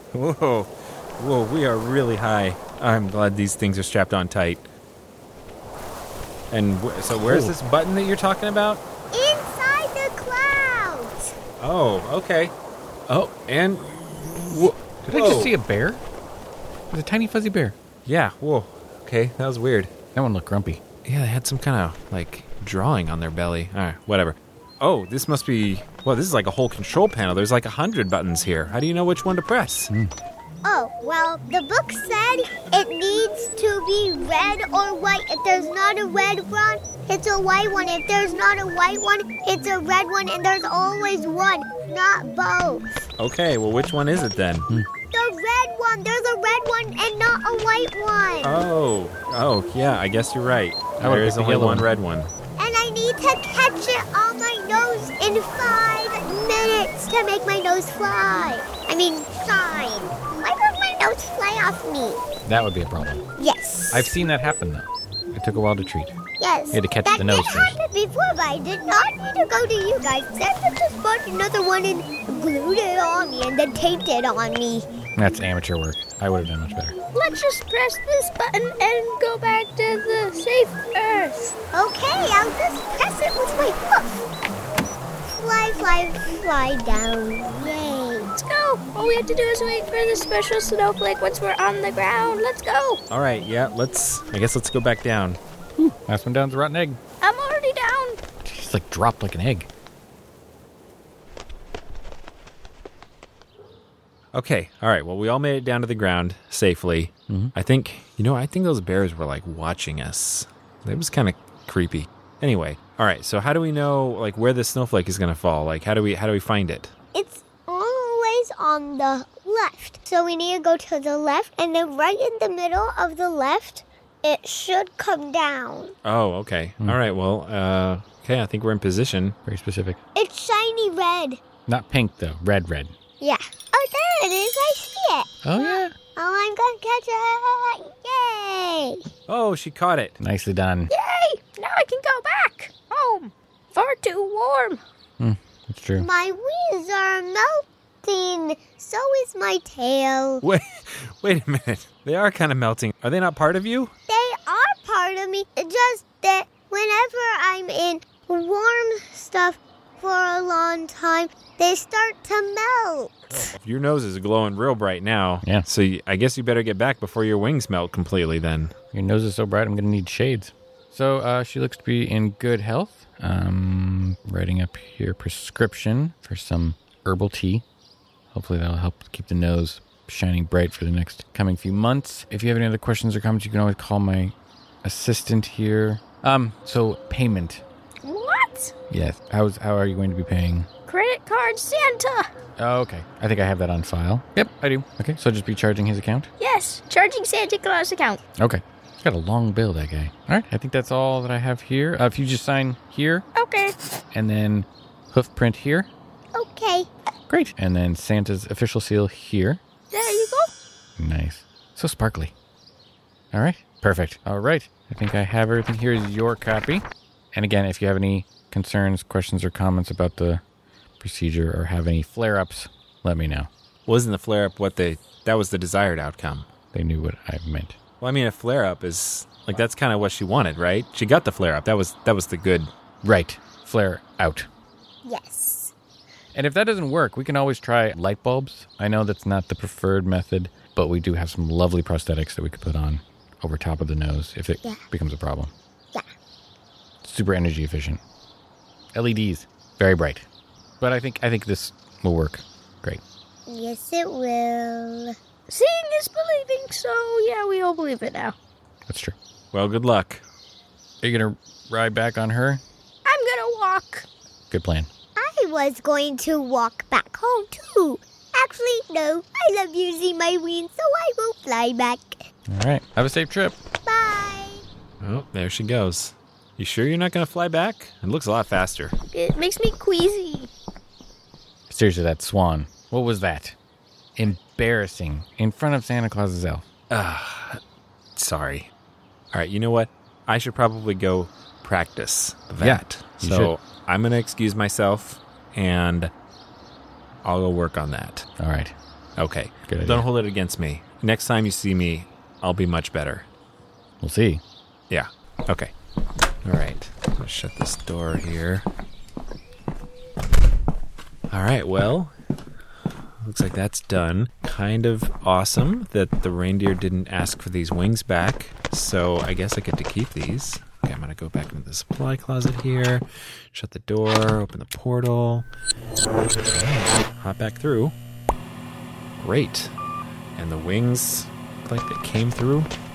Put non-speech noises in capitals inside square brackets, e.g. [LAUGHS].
whoa whoa we are really high i'm glad these things are strapped on tight and wh- so where's Cool. this button that you're talking about Inside the clouds. Oh, okay. Oh, and whoa, Did I just see a bear? It was a tiny fuzzy bear. Yeah. Whoa. Okay, that was weird. That one looked grumpy. Yeah, they had some kind of like drawing on their belly. All right, whatever. Oh, this must be. Well, this is like a whole control panel. There's like a hundred buttons here. How do you know which one to press? Hmm. Oh, well, the book said it needs to be red or white. If there's not a red one, it's a white one. If there's not a white one, it's a red one. And there's always one, not both. Okay. Well, which one is it then? Hmm. The red one, there's a red one and not a white one. Oh. Oh, yeah. I guess you're right. I would've There is picked only the yellow one one. red one. And I need to catch it on my nose in five minutes to make my nose fly. I mean, shine. Why would my nose fly off me? That would be a problem. Yes. I've seen that happen though. It took a while to treat. Yes. You had to catch that the nose did first. happen before, but I did not need to go to you guys. Santa just bought another one and glued it on me and then taped it on me. That's amateur work. I would have done much better. Let's just press this button and go back to the safe earth. Okay, I'll just press it with my hoof. Fly, fly, fly down. Yay. Let's go. All we have to do is wait for the special snowflake once we're on the ground. Let's go. All right. Yeah. Let's. I guess let's go back down. Last one down's a rotten egg. [LAUGHS] I'm already down. It's like dropped like an egg. Okay. All right. Well, we all made it down to the ground safely. I think, you know, I think those bears were like watching us. It was kind of creepy. Anyway, all right. So how do we know like where the snowflake is going to fall? Like how do we how do we find it? It's always on the left. So we need to go to the left, and then right in the middle of the left, it should come down. Oh, okay. All right. Well, uh okay, I think we're in position. Very specific. It's shiny red. Not pink though. Red, red. Yeah. Oh, there it is. I see it. Oh yeah. Oh, I'm going to catch it. Yay. Oh, she caught it. [LAUGHS] Nicely done. Yay! Now I can go back home. Far too warm. It's true. My wings are melting. So is my tail. Wait. Wait a minute. They are kind of melting. Are they not part of you? They are part of me. It's just that whenever I'm in warm stuff for a long time, they start to melt. Your nose is glowing real bright now. Yeah. So you, I guess you better get back before your wings melt completely then. Your nose is so bright, I'm going to need shades. So uh, she looks to be in good health. Um, writing up here prescription for some herbal tea. Hopefully that'll help keep the nose shining bright for the next coming few months. If you have any other questions or comments, you can always call my assistant here. Um, so payment. What? Yes. How's how are you going to be paying? Credit card Santa. Oh, okay. I think I have that on file. Yep, I do. Okay, so just be charging his account. Yes, charging Santa Claus account. Okay. He's got a long bill, that guy. All right, I think that's all that I have here. Uh, if you just sign here Okay. and then hoof print here, Okay. great. And then Santa's official seal here. There you go. Nice. So sparkly. All right. Perfect. All right. I think I have everything. Here is your copy. And again, if you have any concerns, questions, or comments about the procedure or have any flare ups, let me know. Wasn't the flare up what they that was the desired outcome? They knew what I meant. Well, I mean, a flare up is like that's kind of what she wanted, right? She got the flare up. That was that was the good. Right. Flare out. Yes. And if that doesn't work, we can always try light bulbs. I know that's not the preferred method, but we do have some lovely prosthetics that we could put on over top of the nose if it Yeah. becomes a problem. Yeah. Super energy efficient. LEDs, very bright. But I think I think this will work. Great. Yes, it will. Seeing is believing, so yeah, we all believe it now. That's true. Well, good luck. Are you gonna ride back on her? I'm gonna walk. Good plan. I was going to walk back home too. Actually, no. I love using my wings, so I will fly back. All right. Have a safe trip. Bye. Oh, there she goes. You sure you're not going to fly back? It looks a lot faster. It makes me queasy. Seriously, that swan. What was that? Embarrassing. In front of Santa Claus's elf. Sorry. All right, you know what? I should probably go practice that. you so I'm going to excuse myself and I'll go work on that. All right. Okay. Good idea. Don't hold it against me. Next time you see me, I'll be much better. We'll see. Yeah. Okay. All right. Let's shut this door here. All right. Well, looks like that's done. Kind of awesome that the reindeer didn't ask for these wings back. So I guess I get to keep these. Okay, I'm going to go back into the supply closet here, shut the door, open the portal, hop back through. Great. And the wings look like they came through